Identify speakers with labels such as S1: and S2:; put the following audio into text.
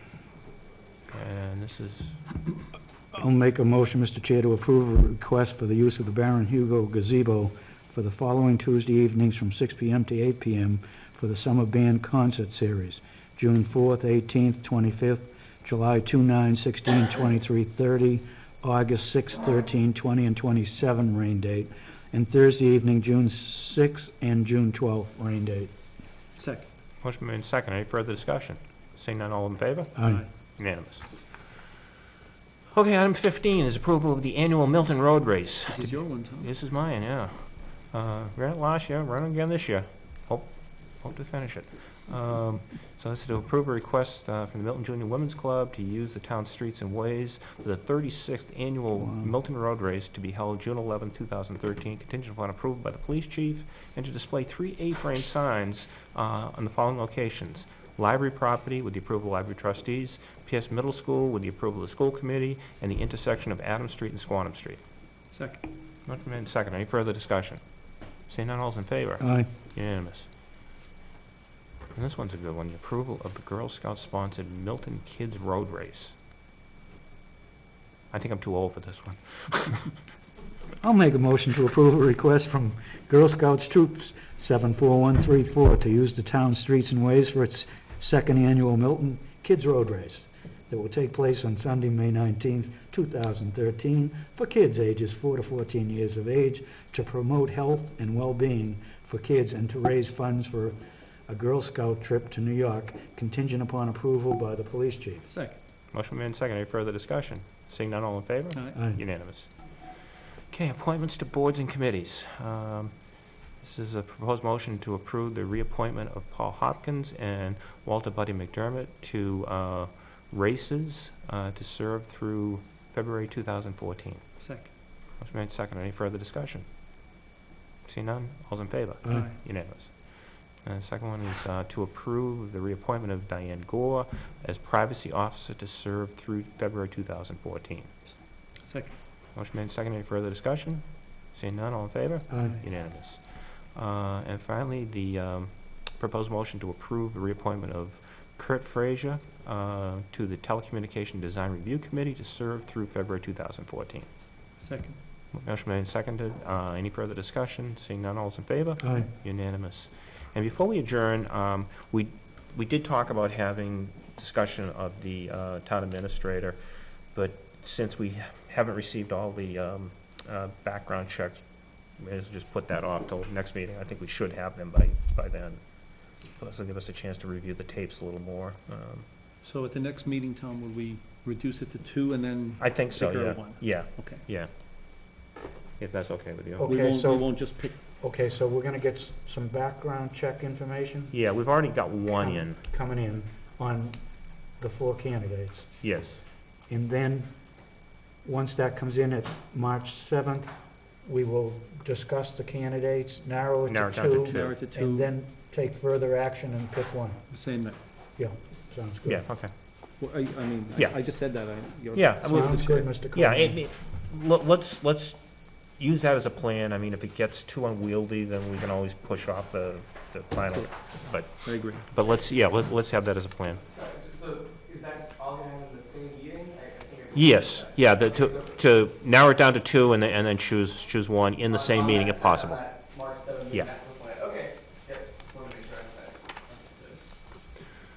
S1: And this is,
S2: I'll make a motion, Mr. Chair, to approve a request for the use of the Baron Hugo gazebo for the following Tuesday evenings from 6 PM to 8 PM for the Summer Band Concert Series, June 4th, 18th, 25th, July 2, 9, 16, 23, 30, August 6, 13, 20, and 27, rain date, and Thursday evening, June 6th and June 12th, rain date.
S3: Second.
S1: motion made in second. Any further discussion? Seeing none, all in favor?
S2: Aye.
S1: Unanimous. Okay, item 15 is approval of the annual Milton Road Race.
S3: This is your one, Tom.
S1: This is mine, yeah. Uh, Ran it last year, run it again this year. Hope, hope to finish it. Um, So that's to approve a request uh, from the Milton Junior Women's Club to use the town's streets and ways for the 36th Annual
S2: Wow.
S1: Milton Road Race to be held June 11, 2013, contingent upon approval by the police chief, and to display three A-frame signs uh, on the following locations. Library property with the approval of library trustees, PS Middle School with the approval of the school committee, and the intersection of Adams Street and Squantum Street.
S3: Second.
S1: Motion made and seconded. Any further discussion? Seeing none, all's in favor?
S2: Aye.
S1: Unanimous. And this one's a good one, the approval of the Girl Scout-sponsored Milton Kids Road Race. I think I'm too old for this one.
S2: I'll make a motion to approve a request from Girl Scouts Troops 74134 to use the town streets and ways for its second annual Milton Kids Road Race that will take place on Sunday, May 19th, 2013, for kids ages 4 to 14 years of age to promote health and well-being for kids and to raise funds for a Girl Scout trip to New York contingent upon approval by the police chief.
S3: Second.
S1: Motion made and seconded. Any further discussion? Seeing none, all in favor?
S3: Aye.
S2: Aye.
S1: Unanimous. Okay, appointments to boards and committees. Um, This is a proposed motion to approve the reappointment of Paul Hopkins and Walter Buddy McDermott to uh, races uh, to serve through February 2014.
S3: Second.
S1: Motion made second. Any further discussion? See none? All's in favor?
S2: Aye.
S1: Unanimous. And the second one is uh, to approve the reappointment of Diane Gore as privacy officer to serve through February 2014.
S3: Second.
S1: Motion made second. Any further discussion? Seeing none, all in favor?
S2: Aye.
S1: Unanimous. Uh, And finally, the um, proposed motion to approve the reappointment of Kurt Frazier uh, to the Telecommunication Design Review Committee to serve through February 2014.
S3: Second.
S1: Motion made and seconded. Uh, Any further discussion? Seeing none, all's in favor?
S2: Aye.
S1: Unanimous. And before we adjourn, um, we, we did talk about having discussion of the uh, town administrator, but since we haven't received all the um, uh, background checks, may as well just put that off till next meeting. I think we should have them by, by then. Plus, it'll give us a chance to review the tapes a little more. Um,
S3: So at the next meeting, Tom, would we reduce it to two and then,
S1: I think so,
S3: Pick her
S1: yeah.
S3: one.
S1: Yeah,
S3: okay.
S1: yeah. If that's okay with you.
S2: Okay,
S3: We won't, we
S2: so-
S3: won't just pick,
S2: Okay, so we're going to get s- some background check information?
S1: Yeah, we've already got one in,
S2: coming in on the four candidates.
S1: yes.
S2: And then, once that comes in at March 7th, we will discuss the candidates, narrow it
S1: Narrow it
S2: to
S1: down to
S2: two,
S1: two.
S3: narrow it to
S2: and
S3: two,
S2: then take further action and pick one.
S3: the same night.
S2: Sounds
S1: Yeah,
S2: good.
S1: okay.
S3: Well, I, I mean,
S1: Yeah.
S3: I- I just said that, I. you're-
S1: Yeah, I mean,
S2: Sounds good, Mr.
S1: Yeah, it,
S2: Coleman.
S1: it- let- let's, let's use that as a plan. I mean, if it gets too unwieldy, then we can always push off the, the final.
S3: I agree.
S1: But let's, yeah, let's, let's have that as a plan.
S4: Sorry, so is that all going to happen in the same meeting? I- I think I-
S1: Yes, yeah, the, to, to narrow it down to two and then, and then choose, choose one in the
S4: On-
S1: same
S4: on
S1: meeting
S4: that
S1: if
S4: set-
S1: possible.
S4: on that March 7th,
S1: Yeah.
S4: that's the plan. Okay, yep, want to make sure I have that.